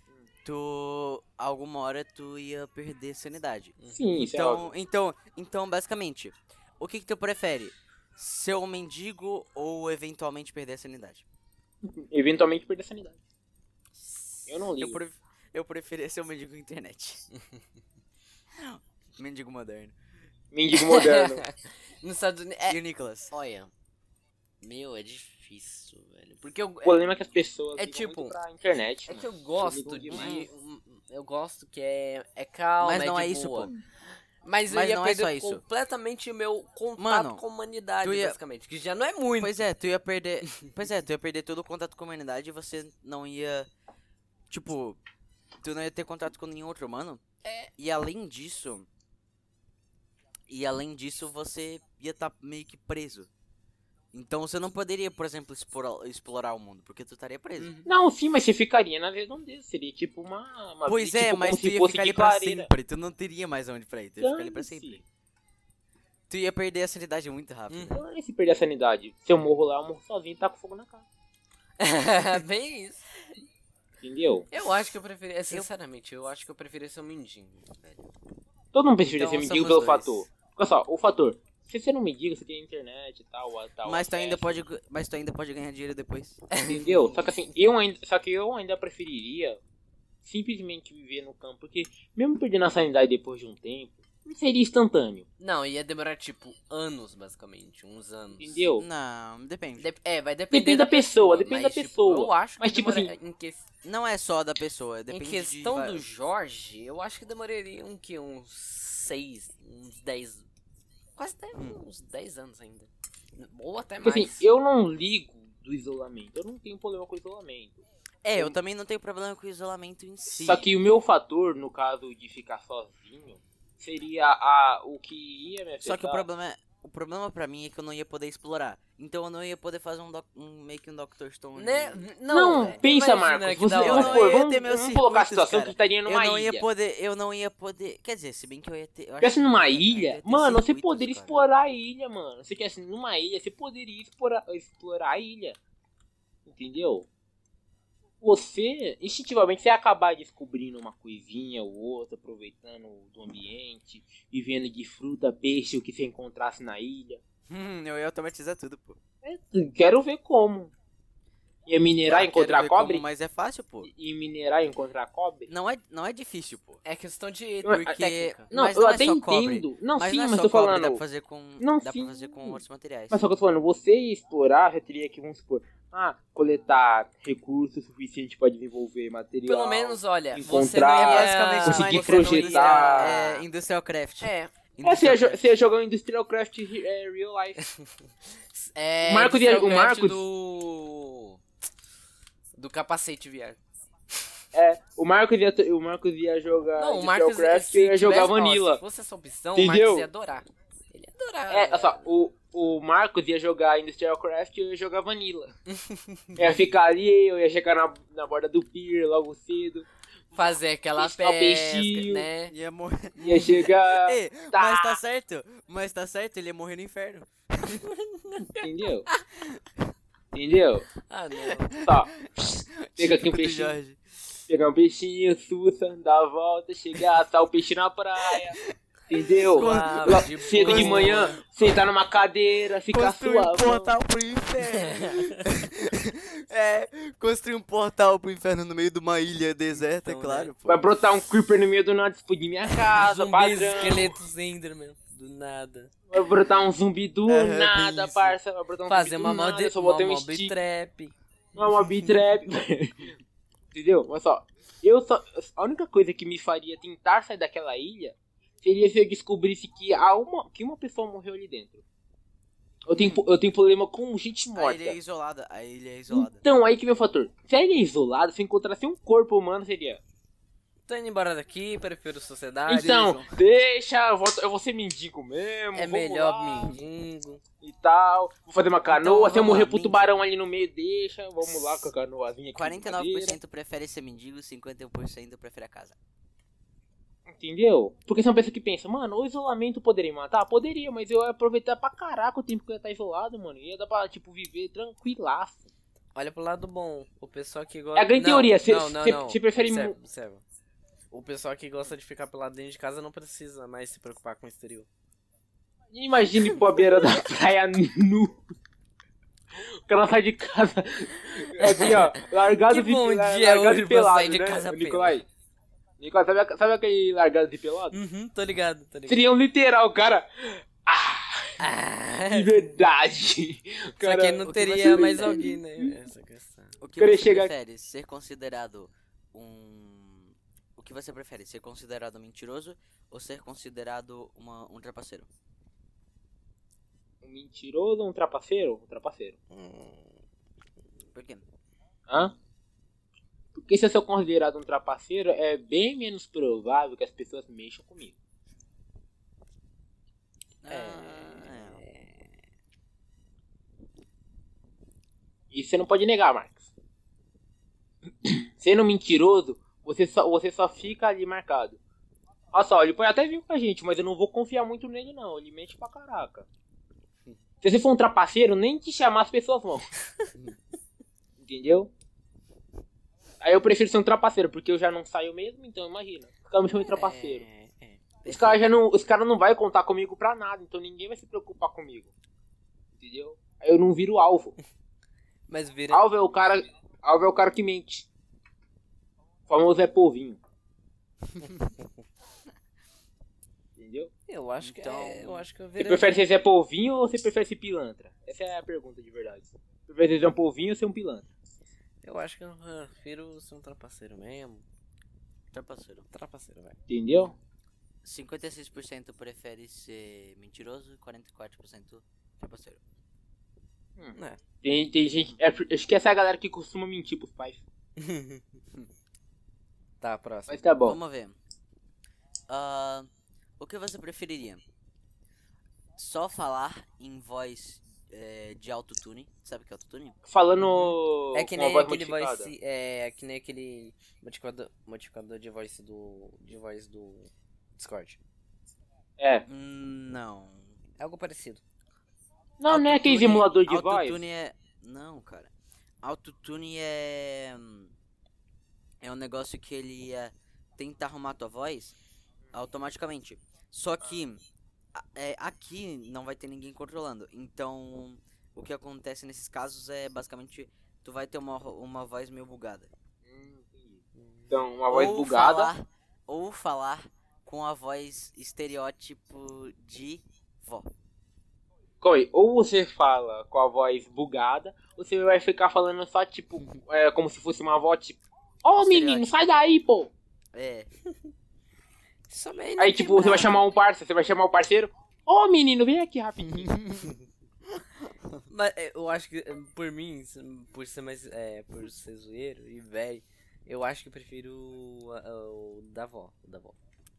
tu. Alguma hora tu ia perder a sanidade. Sim, isso é Então, óbvio. então, então, basicamente, o que, que tu prefere? Ser um mendigo ou eventualmente perder a sanidade? Eventualmente perder a sanidade. Eu não ligo. Eu, pref... eu preferia ser um mendigo internet. mendigo moderno. Mendigo moderno. Nos Estados Unidos. É. E o Nicholas? Olha. Meu, é difícil, velho. Porque eu. o problema é que as pessoas É ligam tipo- muito pra internet. né? É, é que eu mano. gosto Ligam de. hum, demais. Eu gosto que é. É calma, Mas não de é isso, boa. pô. Mas eu Mas ia não é perder só isso. completamente o meu contato Mano, com a humanidade, tu ia- basicamente. Que já não é muito. Pois é, tu ia perder. Pois é, tu ia perder todo o contato com a humanidade e você não ia. Tipo, tu não ia ter contato com nenhum outro humano. E além disso. E além disso, você ia estar meio que preso. Então você não poderia, por exemplo, explorar, explorar o mundo, porque tu estaria preso. Não, sim, mas você ficaria na redondeza. Seria tipo uma. uma Pois tipo, é, como mas tu se ia fosse ficar de ali pra clareira. sempre. Tu não teria mais onde pra ir. Tu ia ficar ali pra Dane-se. sempre. Tu ia perder a sanidade muito rápido. Dane-se se perder a sanidade. Se eu morro lá, eu morro sozinho e tá com fogo na cara. É Bem isso. Entendeu? Eu acho que eu preferia. Sinceramente, eu acho que eu preferia ser um mendigo, velho. Todo mundo precisa Então, ser mendigo somos pelo dois. fator. Olha só, o fator. Se você não mendiga, você tem a internet e tal, a- tal. Mas tá tu ainda acesso, pode, mas tu ainda pode ganhar dinheiro depois. É, Entendeu? Só que assim, eu ainda. Só que eu ainda preferiria simplesmente viver no campo. Porque mesmo perdendo a sanidade depois de um tempo, não seria instantâneo. Não, ia demorar tipo anos, basicamente. Uns anos. Entendeu? Não, depende. Dep- é, vai depender. Depende da pessoa, depende mas, da tipo, pessoa. eu acho que Mas, tipo demora- em, que- Não é só da pessoa, em depende questão de... do Jorge, eu acho que demoraria um que uns 6, uns 10, quase até uns 10 anos ainda. Ou até Porque mais. Hum. assim, eu não ligo do isolamento. Eu não tenho problema com o isolamento. É, eu também não tenho problema com o isolamento em si. Só que o meu fator, no caso de ficar sozinho, seria a, o que ia me afetar. Só que o problema é... O problema pra mim é que eu não ia poder explorar. Então eu não ia poder fazer um, doc- um meio que um Dr. Stone. Né? Não, velho. pensa, Imagina Marcos. que da Você, é um eu hora. vamos, não supor, ia vamos- ter meus vamos colocar a circuitos, situação cara. que estaria Eu numa não ilha. ia poder, eu não ia poder. Quer dizer, se bem que eu ia ter. Eu acho Tivesse que assim, numa eu ia- eu ilha, ia né? ter mano, você circuitos, poderia cara. explorar a ilha, mano. Você quer assim, numa ilha, você poderia explorar, explorar a ilha. Entendeu? Você, instintivamente, você ia acabar descobrindo uma coisinha ou outra, aproveitando do ambiente, vivendo de fruta, peixe, o que você encontrasse na ilha. Hum, eu ia automatizar tudo, pô. É, Quero ver como. Ia minerar Ah, e quero encontrar ver como, cobre? mas é fácil, pô. E minerar e encontrar cobre? Não é, não é difícil, pô. É questão de Eu- Porque- técnica. Não, mas eu não é até só entendo. cobre. Não, mas sim, não é mas só tô cobre, falando. dá pra fazer com. Não, dá sim. pra fazer com outros materiais. Mas só que eu tô falando, você explorar, eu teria que, vamos supor, ah, coletar recursos suficientes pra desenvolver material. Pelo menos, olha, você não Encontrar, é ia basicamente conseguir você não ia- projetar. é, Industrial Craft. É, É, você ia, jo- Craft. você ia jogar um Industrial Craft re- é, Real Life. é. O Marcos ia- o Industrial Craft Marcos- do. Do capacete VR. É, o Marcos ia, t- o Marcos ia jogar Não, Industrial o Marcos Craft se e ia tivesse- jogar ó, Vanilla. Se fosse essa opção, o Entendeu? Marcos ia adorar. Ele ia adorar. É, olha só, o, o Marcos ia jogar Industrial Craft e eu ia jogar Vanilla. ia ficar ali, eu ia chegar na, na borda do pier logo cedo. Fazer aquela Pescar o pesca, peixinho. né? Ia morrer. Ia chegar. Ei, tá. Mas tá certo. Mas tá certo, ele ia morrer no inferno. Entendeu? Entendeu? Ah, não. Tá. Pega aqui Tipo Típico um do peixinho. Jorge. Pegar um peixinho, sussa, dar a volta, chegar, assar o peixe na praia. Entendeu? Suave, Lá, de cedo de boa. manhã, sentar numa cadeira, ficar Construir um suave. portal pro inferno. é, construir um portal pro inferno no meio de uma ilha deserta, Então, é claro. pô. Vai brotar um creeper no meio do nada, explodir minha casa, Zumbis, padrão. esqueletos Enderman. Do nada. Vai brotar um zumbi do É, é bem nada, isso. parça. Vai brotar um Fazer zumbi do uma nada, mob, só uma botei um mob stick, trap. é uma mob trap. Entendeu? Mas só, eu só. A única coisa que me faria tentar sair daquela ilha seria se eu descobrisse que, há uma, que uma pessoa morreu ali dentro. Eu tenho, eu tenho problema com gente A morta. ilha Hum. é isolada. A ilha é isolada. Então, aí que vem o fator. Se ele é isolado, se encontrasse um corpo humano, seria. Tô indo embora daqui, prefiro é sociedade. então, eles deixa, eu, volto, eu vou ser mendigo mesmo. vão- É vamos melhor lá, mendigo. E tal. Vou fazer uma canoa. Então, se eu vamos morrer lá, pro mendigo. tubarão ali no meio, deixa. Vamos lá com a canoazinha aqui. de madeira, 49% prefere ser mendigo, 51% prefere a casa. Entendeu? Porque são pessoas que pensam, mano, o isolamento poderia me matar? Poderia, mas eu ia aproveitar pra caraca o tempo que eu ia estar isolado, mano. Ia dar pra, tipo, viver tranquilaço. Olha pro lado bom. O pessoal que É gosta. a grande Não, teoria, cê- não, não, cê- não. é cê prefere Observa, mu- observa. O pessoal que gosta de ficar pelado dentro de casa não precisa mais se preocupar com o exterior. Imagine ir pra beira da praia nu. O cara sai de casa. Aqui, ó. Largado Que de bom la- dia largado hoje e pra pelado, sair de né, casa Nicolai? Nicolai, sabe, a- sabe aquele largado de pelado? Uhum, tô ligado, tô ligado. Seria um literal, cara. Ah, é Liberdade. só Cara, que não o que teria você mais prefere? alguém, Uhum. né? É Essa questão. O que Querer você chegar- prefere? Ser considerado um. O que você prefere? Ser considerado mentiroso ou ser considerado uma, um trapaceiro? Um mentiroso ou um trapaceiro? Um trapaceiro. Por quê? Hã? Porque se eu sou considerado um trapaceiro, é bem menos provável que as pessoas mexam comigo. É, Ah, Isso você não pode negar, Marcos. Sendo mentiroso, você só, você só fica ali marcado. Olha só, ele pode até vir com a gente, mas eu não vou confiar muito nele, não. Ele mente pra caraca. Se você for um trapaceiro, nem te chamar as pessoas vão. Entendeu? Aí eu prefiro ser um trapaceiro, porque eu já não saio mesmo, então imagina. Os caras me chamam de trapaceiro. é, é. Os caras já não, os cara não vai contar comigo pra nada, então ninguém vai se preocupar comigo. Entendeu? Aí eu não viro alvo. Mas vira. Alvo é o cara. Alvo é o cara que mente. O famoso é polvinho. Entendeu? Eu acho que Então- é, eu acho que eu Você virei. prefere ser Zé Polvinho ou você prefere ser pilantra? Essa é a pergunta de verdade. Você prefere ser um polvinho ou ser um pilantra? Eu acho que eu prefiro ser um trapaceiro mesmo. Trapaceiro. Trapaceiro, velho. Entendeu? 56% prefere ser mentiroso e 44% trapaceiro. Tem, tem gente. é, acho que essa é a galera que costuma mentir pros pais. Tá, próximo. Mas tá bom. Vamos ver. Ah, o que você preferiria? Só falar em voz eh, de autotune. Sabe o que é autotune? Falando. É que com uma nem voz aquele modificada. voice. É, é que nem aquele modificador, modificador de voice do. de voz do Discord. É. Hum, Não. É algo parecido. Não, não é aquele Autotune- simulador de voz. Autotune é. Não, cara. Autotune é. É um negócio que ele é, tenta arrumar tua voz automaticamente. Só que a- é, aqui não vai ter ninguém controlando. Então, o que acontece nesses casos é basicamente tu vai ter uma, uma voz meio bugada. Hum, entendi. Então, uma voz Ou bugada. falar- ou falar com a voz estereótipo de vó. Coi, ou você fala com a voz bugada, ou você vai ficar falando só, tipo, é, como se fosse uma voz, tipo, ô menino, Estereótipo. sai daí, pô. É. Isso bem, Aí, tipo, você vai chamar um parceiro, você vai chamar o parceiro, ô menino, vem aqui rapidinho. Uhum. Mas é, eu acho que, eh, por mim, se- por ser mais. É, por ser zoeiro e velho, eu acho que eu prefiro o, a- o da avó. O da avó.